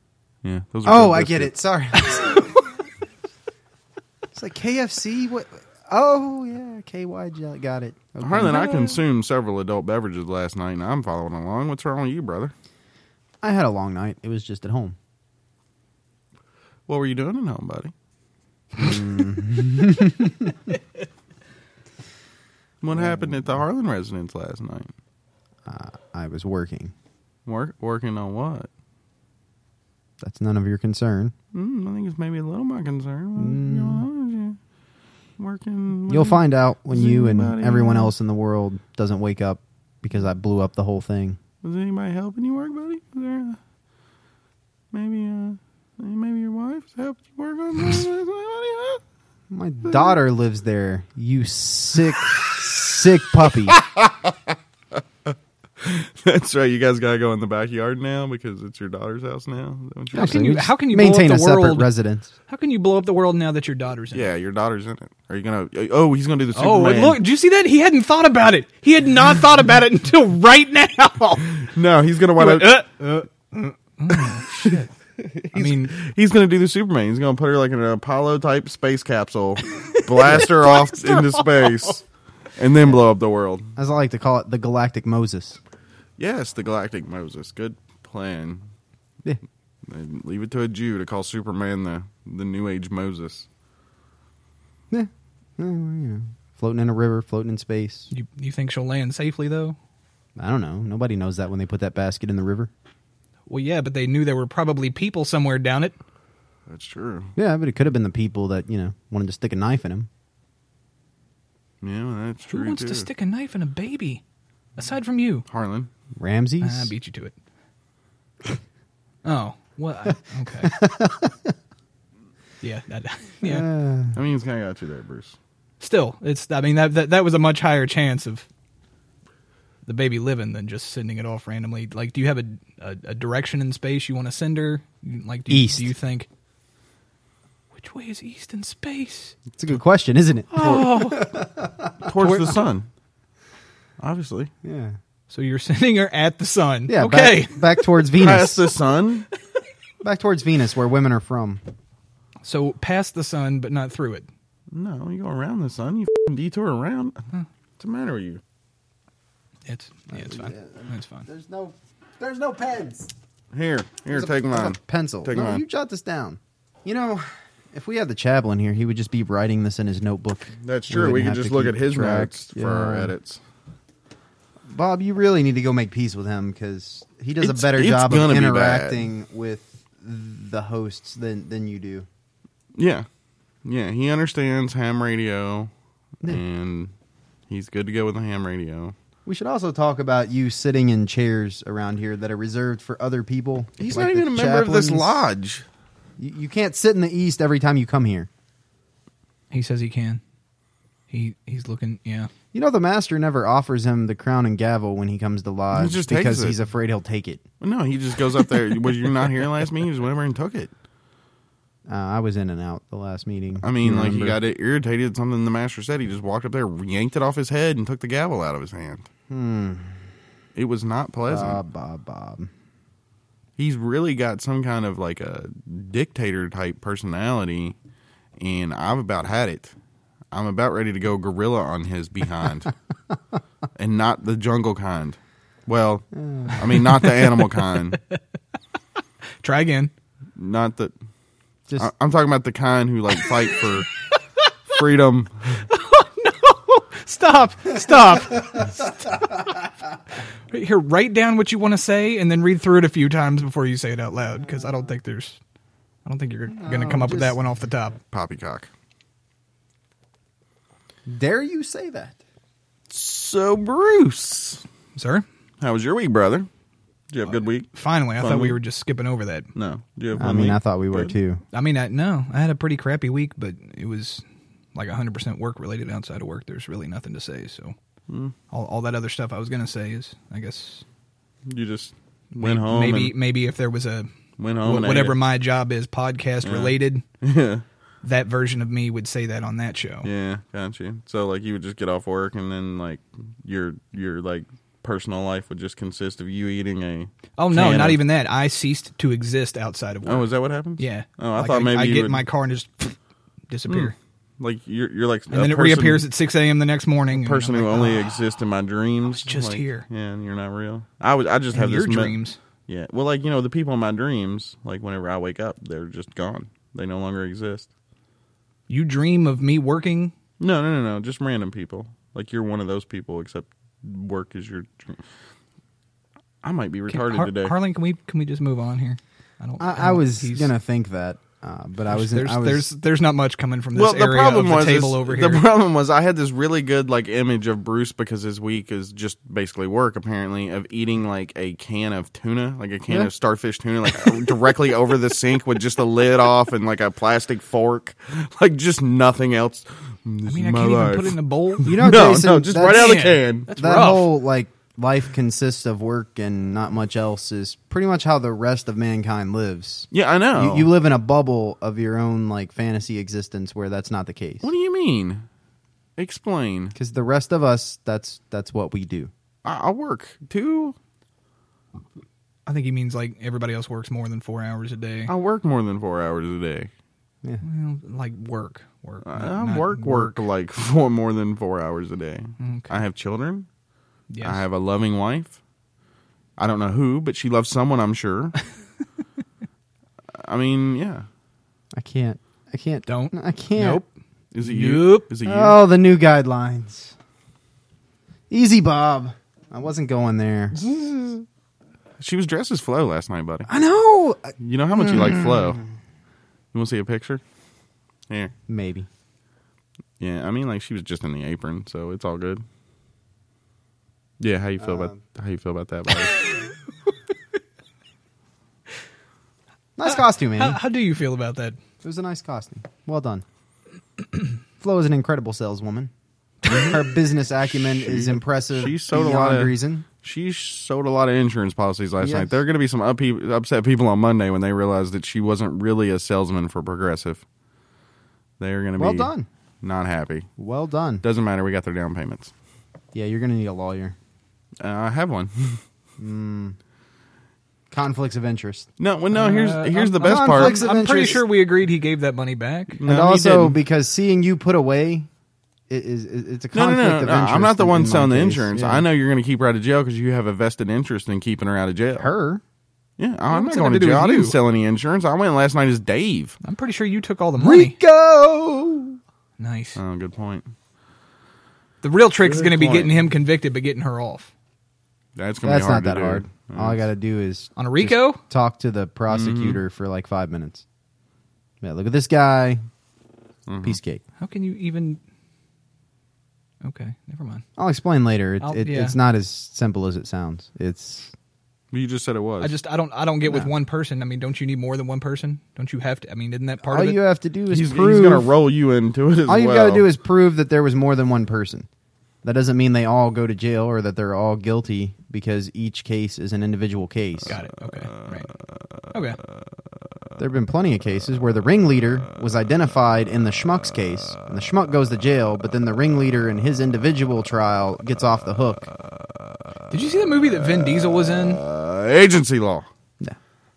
yeah. Those are Oh, good I get it. biscuits. Sorry. it's like KFC. What? Oh yeah, KY jelly. Got it. Okay. Harlan, I consumed several adult beverages last night, and I'm following along. What's wrong with you, brother? I had a long night. It was just at home. What were you doing at home, buddy? what happened at the Harlan residence last night? I was working. Work working on what? That's none of your concern. Mm, I think it's maybe a little my concern. What- you know, what was you working. You'll find out when you and Somebody- everyone else in the world doesn't wake up because I blew up the whole thing. Was anybody helping you work, buddy? Was there uh, maybe uh, maybe your wife's helped you work on this? My daughter lives there. You sick, sick puppy. That's right. You guys gotta go in the backyard now because it's your daughter's house now. Is that what you're How can So you? just How can you maintain blow a up the separate world? residence? how can you blow up the world now that your daughter's in? it? Yeah, your daughter's in it. Are you gonna? Oh, he's gonna do the Oh, Superman. look, do you see that? He hadn't thought about it. He had not thought about it until right now. No, he's gonna want to. Uh, Oh, I mean, He's gonna do the Superman. He's gonna put her like in an Apollo type space capsule, blast her off into space, and then blow up the world. As I like to call it, the Galactic Moses. Yes, the Galactic Moses. Good plan. Yeah. And leave it to a Jew to call Superman the the New Age Moses. Yeah. Yeah, well, you know, Floating in a river, floating in space. you, you think she'll land safely, though? I don't know. Nobody knows that when they put that basket in the river. Well, yeah, but they knew there were probably people somewhere down it. That's true. Yeah, but it could have been the people that, you know, wanted to stick a knife in him. Yeah, that's Who true wants too. to stick a knife in a baby? Aside from you. Ah, Harlan. Ramses? Ah, I beat you to it. Oh, what? I- okay. yeah, that, yeah. Uh, I mean, he's kind of got you there, Bruce. Still, it's. I mean, that, that that was a much higher chance of the baby living than just sending it off randomly. Like, do you have a a, a direction in space you want to send her? Like, do you, East. Do you think which way is east in space? it's a good question, Ah. isn't it? Oh, Towards the sun. Obviously. Yeah. So you're sending her at the sun. Yeah. Okay. Back, back towards Past Venus. the sun. Back towards Venus, where women are from. So past the sun, but not through it. No, you go around the sun. You f detour around. What's the matter with you? It's yeah, it's fine. It's fine. There's no, there's no pens. Here, here, take mine. pencil. Take no, mine. you jot this down. You know, if we had the chaplain here, he would just be writing this in his notebook. That's We true. We, wouldn't could have just to look keep at his track. notes for our Yeah. edits. Bob, you really need to go make peace with him because he does It's- a better it's job gonna of be bad. interacting with the hosts than than you do. Yeah, yeah. He understands ham radio, and he's good to go with the ham radio. We should also talk about you sitting in chairs around here that are reserved for other people. He's like not the even a member of this chaplains. lodge. You, you can't sit in the east every time you come here. He says he can. He he's looking. Yeah. You know the master never offers him the crown and gavel when he comes to lodge just takes because it. he's afraid he'll take it. No, he just goes up there. Was you not here last meeting? He just went over and took it. Uh, I was in and out the last meeting. I mean, You like he remember? got it irritated at something the master said. He just walked up there, yanked it off his head, and took the gavel out of his hand. Hmm. It was not pleasant. Bob, Bob, Bob. he's really got some kind of like a dictator type personality, and I've about had it. I'm about ready to go gorilla on his behind, and not the jungle kind. Well, I mean, not the animal kind. Try again. Not the. Just I- I'm talking about the kind who like fight for freedom. Stop. Stop. Stop. Here, write down what you want to say, and then read through it a few times before you say it out loud. Because I don't think there's, I don't think you're going to come up with just- that one off the top. Poppycock. dare you say that? So Bruce, Sir, how was your week, brother? Did you have a good week? finally, I Fun thought we week. were just skipping over that. No. Did you have I one mean, week? I thought we were Good? too. I mean, I no, I had a pretty crappy week, but it was like 100% work related. Outside of work, there's really nothing to say. So Hmm. all, all that other stuff I was going to say is, I guess, You just went home. maybe and- maybe if there was a Went home and ate whatever it. my job is podcast related, yeah. that version of me would say that on that show. Yeah, gotcha. So like you would just get off work and then like your your like personal life would just consist of you eating a Oh no, can not of- even that. I ceased to exist outside of work. Oh, is that what happens? yeah. Oh, I Like, thought maybe I you get in would- Hmm. my car and just disappear, Like you're you're like and then it reappears at 6 a.m. the next morning. and person I'm who like, only "Ah, exists in my dreams. just like, here. Yeah, and you're not real. I would I just and have your this me- dreams. Yeah. Well, like you know, the people in my dreams, like whenever I wake up, they're just gone. They no longer exist. You dream of me working. No, no, no, no. Just random people. Like you're one of those people, except work is your. Dream. I might be Can- retarded Har- today. Harlan, can we can we just move on here? I don't. don't- I, I was Oh, he's- gonna think that, uh, but I was. in- There's I was there's there's not much coming from this area of the table is- over the here. problem was I had this really good like image of Bruce because his week is just basically work apparently of eating like a can of tuna, like a can Yeah. of starfish tuna, like directly over the sink with just the lid off and like a plastic fork, like just nothing else. I I mean, I can't even put it in a bowl. You know, no, Jason, no, just that's- right out of the Man, can. that's that rough. whole like life consists of work and not much else is pretty much how the rest of mankind lives. yeah, I know. You, you live in a bubble of your own like fantasy existence where that's not the case. what do you mean? Explain. Because the rest of us, that's that's what we do. I, I work too. I think he means like everybody else works more than four hours a day. I work more than four hours a day. Yeah. Well, like work, work. not- Uh, I not work work like four more than four hours a day. I have children. Yes. I have a loving wife. I don't know who, but she loves someone. I'm sure. I mean, yeah. I can't. I can't. Don't. I can't. Nope. Is it you? Nope. Is it you? Oh, the new guidelines. Easy, Bob. I wasn't going there. She was dressed as Flo last night, buddy. I know. I- You know how much you like Flo. Mm. You want to see a picture? Here. Maybe. Yeah. I mean, like she was just in the apron, so it's all good. Yeah. How you feel Um. about how you feel about that? Buddy? Nice costume, How, Mm-hmm. man. how do you feel about that? It was a nice costume. Well done. Flo is an incredible saleswoman. Mm-hmm. Her business acumen is impressive she sold a beyond lot of- reason. She sold a lot of insurance policies last Yes. night. There are going to be some uphe- upset people on Monday when they realize that she wasn't really a salesman for Progressive. They're going to Well be done. not happy. Well done. Doesn't matter. We got their down payments. Yeah, you're gonna need a lawyer. Uh, I have one. Conflicts of interest. No, well, no. Here's Uh, here's I'm- the I'm best on part. Flix- Conflicts of I'm pretty interest. sure we agreed he gave that money back. No, and he also didn't. because seeing you put away i- is, is it's a no, no, no, conflict no, of no. interest. I'm not the in- one in my selling the case. insurance. Yeah. I know you're going to keep her out of jail because you have a vested interest in keeping her out of jail. her. Yeah, I'm not what's it going got to to do jail. with I you? didn't sell any insurance. I went last night as Dave. I'm pretty sure you took all the money. Go. Nice. Oh, good point. The real trick is Good going to be point. getting him convicted, but getting her off That's going to be That's hard. not that to do. hard. All I got to do is on a just Rico. talk to the Mm-hmm. prosecutor for like five minutes. Yeah, look at this guy. Mm-hmm. Piece of cake. How can you even? Okay, never mind. I'll explain later. It, I'll- it, yeah. It's not as simple as it sounds. It's You just said it was. I just I don't I don't get with one person. I mean, don't you need more than one person? Don't you have to? I mean, isn't that part all of it? you have to do is he's, he's prove. going to roll you into it. As all you've well. got to do is prove that there was more than one person. That doesn't mean they all go to jail or that they're all guilty because each case is an individual case. Got it. Okay. Right. Okay. There have been plenty of cases where the ringleader was identified in the schmuck's case, and the schmuck goes to jail, but then the ringleader in his individual trial gets off the hook. Did you see the movie that Vin Diesel was in? uh, agency law. No.